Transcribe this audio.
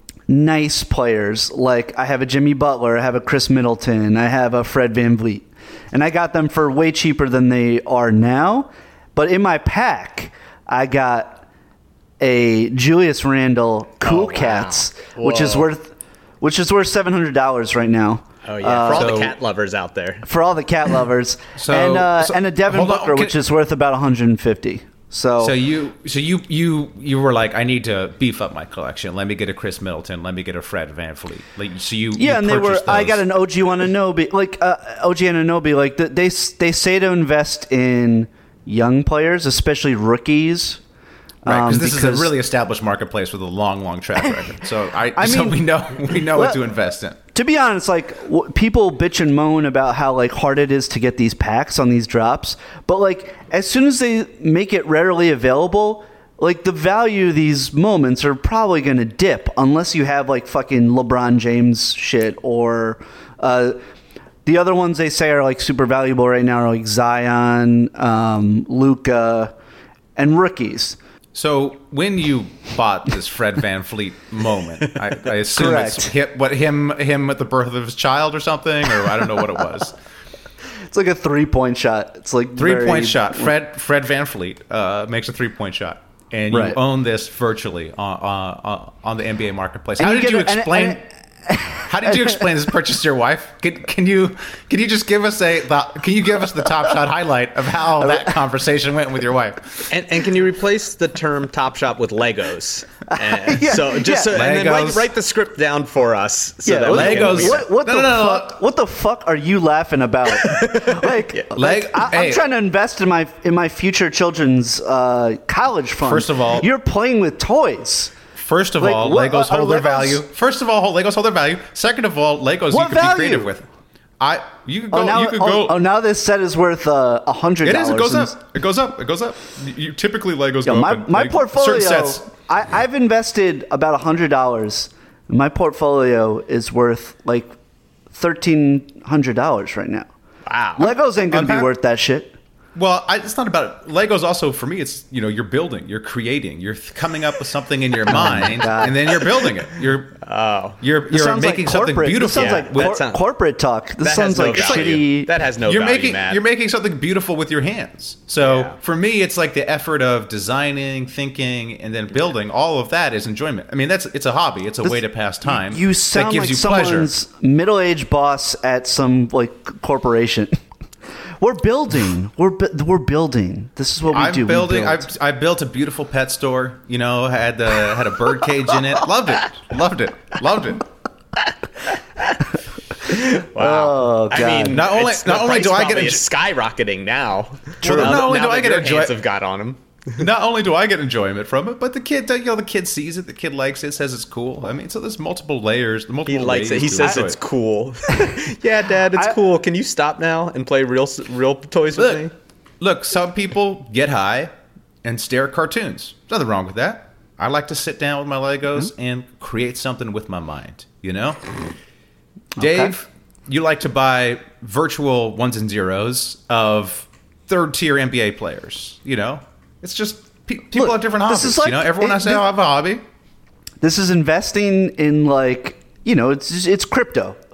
nice players. Like I have a Jimmy Butler, I have a Khris Middleton, I have a Fred VanVleet. And I got them for way cheaper than they are now. But in my pack, I got a Julius Randle Cool Oh, wow. Cats, which is worth which is worth seven hundred dollars right now. Oh yeah, for all So- the cat lovers out there. for all the cat lovers, So- and uh, so- and a Devin hold on, Booker, which is worth about 150. So, So you, so you, you, you were like, I need to beef up my collection. Let me get a Khris Middleton. Let me get a Fred VanVleet. Like, so you, yeah, you and they were. purchased I got an OG Anunoby, like uh, OG Anunoby. Like th- they they say to invest in young players, especially rookies. Right, um, because this is a really established marketplace with a long, long track record. So I, I so we know we know Well- what to invest in. To be honest, like w- people bitch and moan about how like hard it is to get these packs on these drops, but like as soon as they make it rarely available, like the value of these moments are probably going to dip unless you have like fucking LeBron James shit or uh, the other ones they say are like super valuable right now are like Zion, um, Luka, and rookies. So when you bought this Fred VanVleet moment, I, I assume it's Correct. hit, what him him at the birth of his child or something, or I don't know what it was. It's like a three point shot. It's like Three very- point shot. Fred Fred VanVleet uh, makes a three point shot, and you Right. own this virtually on on, on the NBA marketplace. How did you you get a- and- explain? How did you explain this purchase to your wife? Can, can you can you just give us a the, can you give us the top shot highlight of how that conversation went with your wife? And, and can you replace the term Top Shot with Legos? And Yeah, so just yeah. so, and then write, write the script down for us. So Yeah, that we what- can- Legos. What, what No, the no, no, no. fuck? What the fuck are you laughing about? like, Leg- like, I, hey. I'm trying to invest in my in my future children's uh, college fund. First of all- you're playing with toys. First of Like, all, what- Legos hold their Legos- value. First of all, Legos hold their value. Second of all, Legos What you can be creative with. I you could go Oh now, you could oh, go oh, now this set is worth uh, a hundred. It is. It goes up. It goes up. It goes up. You, typically Legos Yo, go my up. my like, portfolio. Certain sets. I, I've invested about a hundred dollars. My portfolio is worth like thirteen hundred dollars right now. Wow. Legos ain't gonna Unpack- be worth that shit. Well, I, it's not about Legos. Also, for me, it's you know you're building, you're creating, you're th- coming up with something in your oh mind, God. and then you're building it. You're Oh. you're you're making like something corporate. beautiful. This sounds Yeah, like that cor- sound- corporate talk. This That sounds no like value. shitty. That has no you're value, making Matt. you're making something beautiful with your hands. So Yeah. for me, it's like the effort of designing, thinking, and then building. All of that is enjoyment. I mean, that's it's a hobby. It's a way to pass time. You that sound gives like you pleasure. someone's middle-aged boss at some like corporation. we're building. We're bu- we're building. This is what we do. I'm do. We building. I, build. I built a beautiful pet store. You know, had the had a bird cage in it. Loved it. Loved it. Loved it. oh god. I mean, Not only- it's- not only do I get probably a- is skyrocketing now. True. Now Not that- only now do I get a enjoy- hands have got on them. Not only do I get enjoyment from it, but the kid, you know, the kid sees it. The kid likes it. Says it's cool. I mean, so there's multiple layers. The multiple He likes it. He says enjoy it's it. cool. yeah, Dad, it's I- cool. Can you stop now and play real real toys with me? Look, look. Some people get high and stare at cartoons. There's nothing wrong with that. I like to sit down with my Legos hmm? and create something with my mind. You know, Dave, you like to buy virtual ones and zeros of third tier NBA players. You know, it's just pe- people Look, have different this hobbies. is like- you know, everyone it- has to have a hobby. This is investing in like you know it's it's crypto,